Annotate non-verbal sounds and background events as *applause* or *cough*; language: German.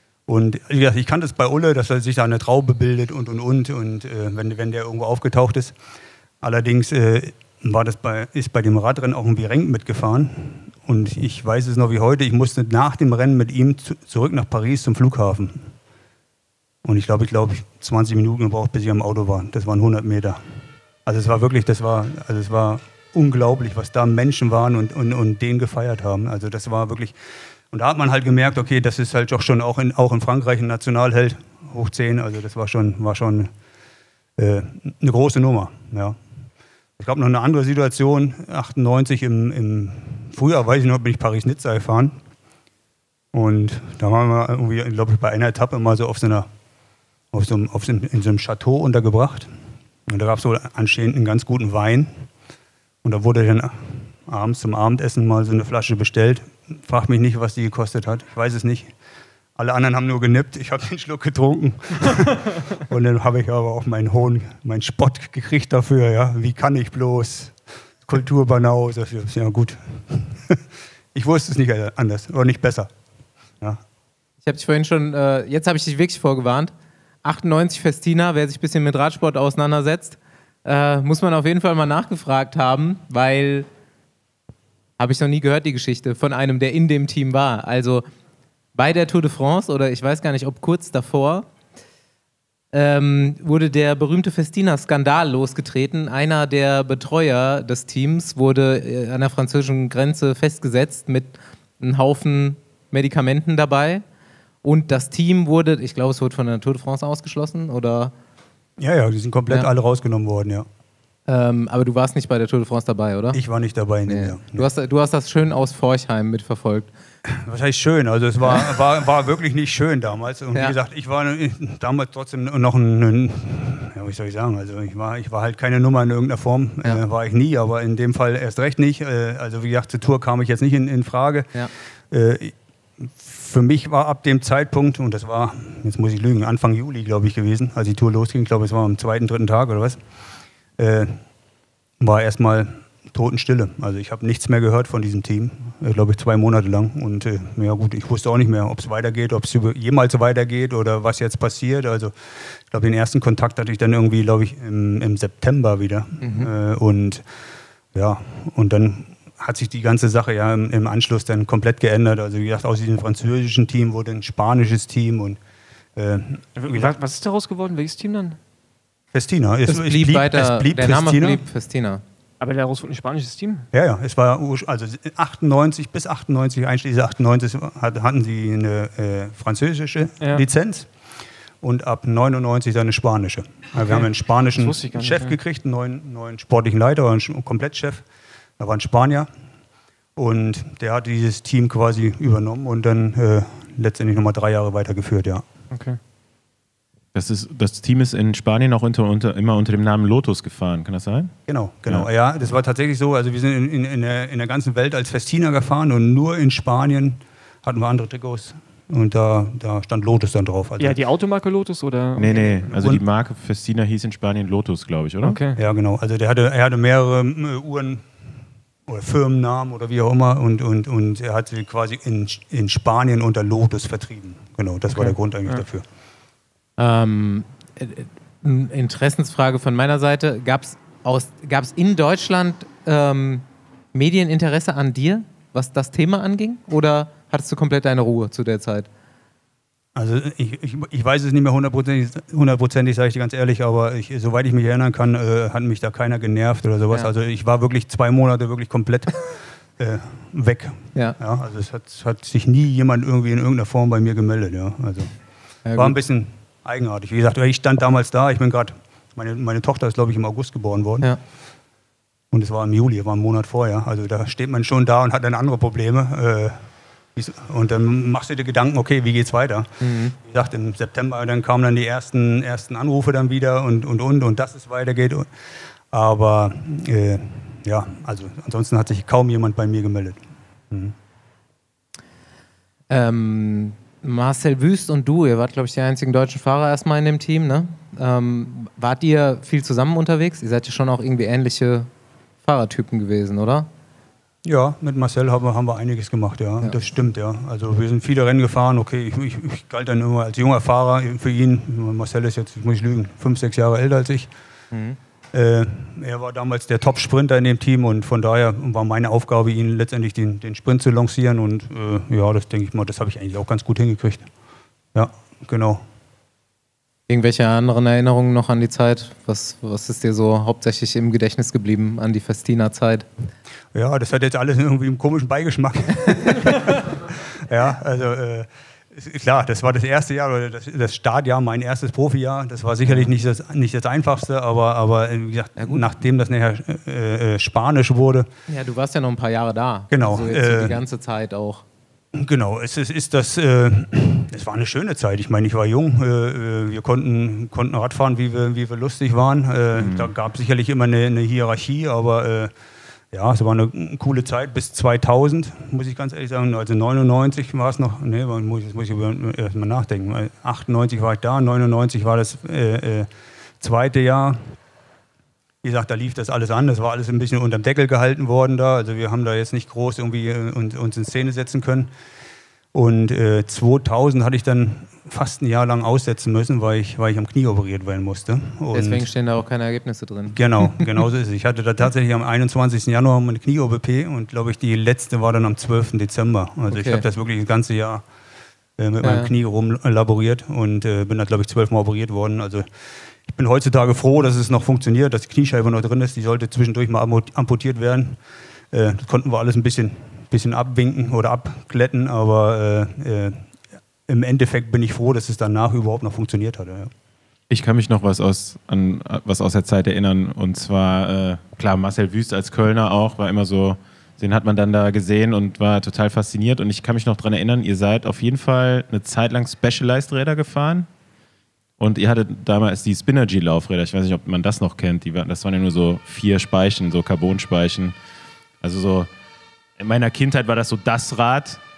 Und wie gesagt, ich kannte es bei Ulle, dass er sich da eine Traube bildet und und und und äh, wenn, wenn der irgendwo aufgetaucht ist. Allerdings äh, war das bei, ist bei dem Radrennen auch ein Virenk mitgefahren. Und ich weiß es noch wie heute, ich musste nach dem Rennen mit ihm zu, zurück nach Paris zum Flughafen. Und ich glaube, ich glaube, 20 Minuten gebraucht, bis ich am Auto war. Das waren 100 Meter. Also es war wirklich, das war, also es war unglaublich, was da Menschen waren und, und, und den gefeiert haben. Also das war wirklich, und da hat man halt gemerkt, okay, das ist halt doch schon auch in, auch in Frankreich ein Nationalheld, hoch 10, also das war schon, war schon äh, eine große Nummer. Ja. Es gab noch eine andere Situation, 98 im, im Frühjahr, weiß ich noch, bin ich Paris-Nizza gefahren. Und da waren wir irgendwie, glaube ich, bei einer Etappe mal so auf so einer, auf so einem, auf so einem, in so einem Chateau untergebracht. Und da gab es wohl anscheinend einen ganz guten Wein. Und da wurde dann abends zum Abendessen mal so eine Flasche bestellt. Frag mich nicht, was die gekostet hat. Ich weiß es nicht. Alle anderen haben nur genippt. Ich habe *laughs* den Schluck getrunken. *laughs* und dann habe ich aber auch meinen Hohn, meinen Spott gekriegt dafür. Ja, wie kann ich bloß Kulturbanause? Das ist Ja gut. *laughs* ich wusste es nicht anders oder nicht besser. Ja. Ich habe dich vorhin schon, äh, jetzt habe ich dich wirklich vorgewarnt. 98 Festina, wer sich ein bisschen mit Radsport auseinandersetzt, äh, muss man auf jeden Fall mal nachgefragt haben, weil habe ich noch nie gehört, die Geschichte von einem, der in dem Team war. Also bei der Tour de France oder ich weiß gar nicht, ob kurz davor, ähm, wurde der berühmte Festina-Skandal losgetreten. Einer der Betreuer des Teams wurde äh, an der französischen Grenze festgesetzt mit einem Haufen Medikamenten dabei. Und das Team wurde, ich glaube, es wurde von der Tour de France ausgeschlossen, oder? ja, ja, die sind komplett Ja. alle rausgenommen worden, ja. Ähm, aber du warst nicht bei der Tour de France dabei, oder? Ich war nicht dabei nee. Jahr. du, hast, du hast das schön aus Forchheim mitverfolgt. Was heißt schön? Also es war, *laughs* war, war wirklich nicht schön damals. Und Ja. wie gesagt, ich war damals trotzdem noch ein, ein ja, wie soll ich sagen, also ich war, ich war halt keine Nummer in irgendeiner Form, Ja. äh, war ich nie, aber in dem Fall erst recht nicht. Äh, also wie gesagt, zur Tour kam ich jetzt nicht in, in Frage. Ja. Äh, für mich war ab dem Zeitpunkt, und das war, jetzt muss ich lügen, Anfang Juli, glaube ich, gewesen, als die Tour losging, ich glaube, es war am zweiten, dritten Tag oder was, äh, war erstmal Totenstille. Also ich habe nichts mehr gehört von diesem Team, äh, glaube ich, zwei Monate lang. Und äh, ja gut, ich wusste auch nicht mehr, ob es weitergeht, ob es jemals weitergeht oder was jetzt passiert. Also ich glaube, den ersten Kontakt hatte ich dann irgendwie, glaube ich, im, im September wieder. Äh, und ja, und dann hat sich die ganze Sache ja im, im Anschluss dann komplett geändert. Also wie gesagt, aus diesem französischen Team wurde ein spanisches Team und äh, Was, was ist daraus geworden? Welches Team dann? Festina. Es, blieb, weiter, es blieb der Name Festina. blieb Festina. Aber daraus wurde ein spanisches Team. Ja, ja, es war also 98 bis 98, einschließlich 98 hat- hatten sie eine äh, französische Ja. Lizenz und ab 99 dann eine spanische. Also wir haben einen spanischen nicht, Chef ja. gekriegt, einen neuen, neuen sportlichen Leiter, einen Komplettchef. Da war ein Spanier und der hat dieses Team quasi übernommen und dann äh, letztendlich nochmal drei Jahre weitergeführt, ja. Okay. Das, ist, das Team ist in Spanien auch unter, unter, immer unter dem Namen Lotus gefahren, kann das sein? Genau, genau. Ja. das war tatsächlich so. Also wir sind in, in, in, der, in der ganzen Welt als Festina gefahren und nur in Spanien hatten wir andere Trikots. Und da, da stand Lotus dann drauf. Also, Ja, die Automarke Lotus oder? Nee, nee. Also Und- die Marke Festina hieß in Spanien Lotus, glaube ich, oder? Okay. ja, genau. Also der hatte, er hatte mehrere äh, Uhren oder Firmennamen oder wie auch immer und, und, und er hat sie quasi in, in Spanien unter Lotus vertrieben. Genau, das war Okay. der Grund eigentlich Ja. dafür. Ähm, äh, äh, eine Interessensfrage von meiner Seite. Gab es in Deutschland ähm, Medieninteresse an dir, was das Thema anging? Oder hattest du komplett deine Ruhe zu der Zeit? Also ich, ich, ich weiß es nicht mehr hundertprozentig, hundertprozentig sage ich dir ganz ehrlich, aber ich, soweit ich mich erinnern kann, äh, hat mich da keiner genervt oder sowas. Ja. Also ich war wirklich zwei Monate wirklich komplett *laughs* äh, weg. Ja. Ja, also es hat, hat sich nie jemand irgendwie in irgendeiner Form bei mir gemeldet. Ja. Also Ja, war ein bisschen eigenartig. Wie gesagt, ich stand damals da, ich bin gerade, meine, meine Tochter ist glaube ich im August geboren worden Ja. und es war im Juli, war ein Monat vorher. Also da steht man schon da und hat dann andere Probleme. Äh, Und dann machst du dir Gedanken, okay, wie geht's weiter? Mhm. Wie gesagt, im September dann kamen dann die ersten, ersten Anrufe dann wieder und und und und dass es weitergeht. Aber äh, ja, also ansonsten hat sich kaum jemand bei mir gemeldet. Mhm. Ähm, Marcel Wüst und du, ihr wart, glaube ich, die einzigen deutschen Fahrer erstmal in dem Team, ne? Ähm, wart ihr viel zusammen unterwegs? Ihr seid ja schon auch irgendwie ähnliche Fahrertypen gewesen, oder? Ja, mit Marcel haben wir, haben wir einiges gemacht, ja. Ja. Das stimmt, ja. Also wir sind viele Rennen gefahren, okay, ich, ich, ich galt dann immer als junger Fahrer für ihn. Marcel ist jetzt, muss ich lügen, fünf, sechs Jahre älter als ich. Äh, er war damals der Top-Sprinter in dem Team und von daher war meine Aufgabe, ihn letztendlich den, den Sprint zu lancieren und äh, ja, das denke ich mal, das habe ich eigentlich auch ganz gut hingekriegt. Ja, genau. Irgendwelche anderen Erinnerungen noch an die Zeit? Was, was ist dir so hauptsächlich im Gedächtnis geblieben an die Festina-Zeit? Ja, das hat jetzt alles irgendwie einen komischen Beigeschmack. *laughs* ja, also äh, klar, das war das erste Jahr, oder das, das Startjahr, mein erstes Profijahr. Das war sicherlich nicht das, nicht das einfachste, aber, aber äh, wie gesagt, Ja, nachdem das nachher äh, äh, Spanisch wurde, Ja, du warst ja noch ein paar Jahre da. Genau, Also so äh, die ganze Zeit auch. Genau, es ist, ist das, äh, es war eine schöne Zeit. Ich meine, ich war jung, äh, äh, wir konnten, konnten Radfahren, wie wir, wie wir lustig waren. Äh, Da gab es sicherlich immer eine, eine Hierarchie, aber äh, ja, es war eine coole Zeit bis 2000, muss ich ganz ehrlich sagen. Also 99 war es noch, nee, muss, muss ich über- erst mal nachdenken. Weil 98 war ich da, 99 war das äh, zweite Jahr. Wie gesagt, da lief das alles an. Das war alles ein bisschen unterm Deckel gehalten worden da. Also wir haben da jetzt nicht groß irgendwie äh, uns, uns in Szene setzen können. Und äh, 2000 hatte ich dann fast ein Jahr lang aussetzen müssen, weil ich, weil ich am Knie operiert werden musste. Und Deswegen stehen da auch keine Ergebnisse drin. Genau, *laughs* genau so ist es. Ich hatte da tatsächlich am 21. Januar meine Knie-OP und glaube ich, die letzte war dann am 12. Dezember. Also ich Okay. habe das wirklich das ganze Jahr äh, mit Ja, meinem. Knie rumlaboriert und äh, bin da, glaube ich, zwölfmal operiert worden. Also ich bin heutzutage froh, dass es noch funktioniert, dass die Kniescheibe noch drin ist. Die sollte zwischendurch mal ampu- amputiert werden. Äh, das konnten wir alles ein bisschen, bisschen abwinken oder abglätten, aber äh, äh, im Endeffekt bin ich froh, dass es danach überhaupt noch funktioniert hat. Ja. Ich kann mich noch was aus, an was aus der Zeit erinnern. Und zwar, äh, klar, Marcel Wüst als Kölner auch, war immer so, den hat man dann da gesehen und war total fasziniert. Und ich kann mich noch daran erinnern, ihr seid auf jeden Fall eine Zeit lang Specialized-Räder gefahren. Und ihr hattet damals die Spinergy-Laufräder. Ich weiß nicht, ob man das noch kennt. Die, das waren ja nur so vier Speichen, so Carbonspeichen. Also so, in meiner Kindheit war das so das Rad.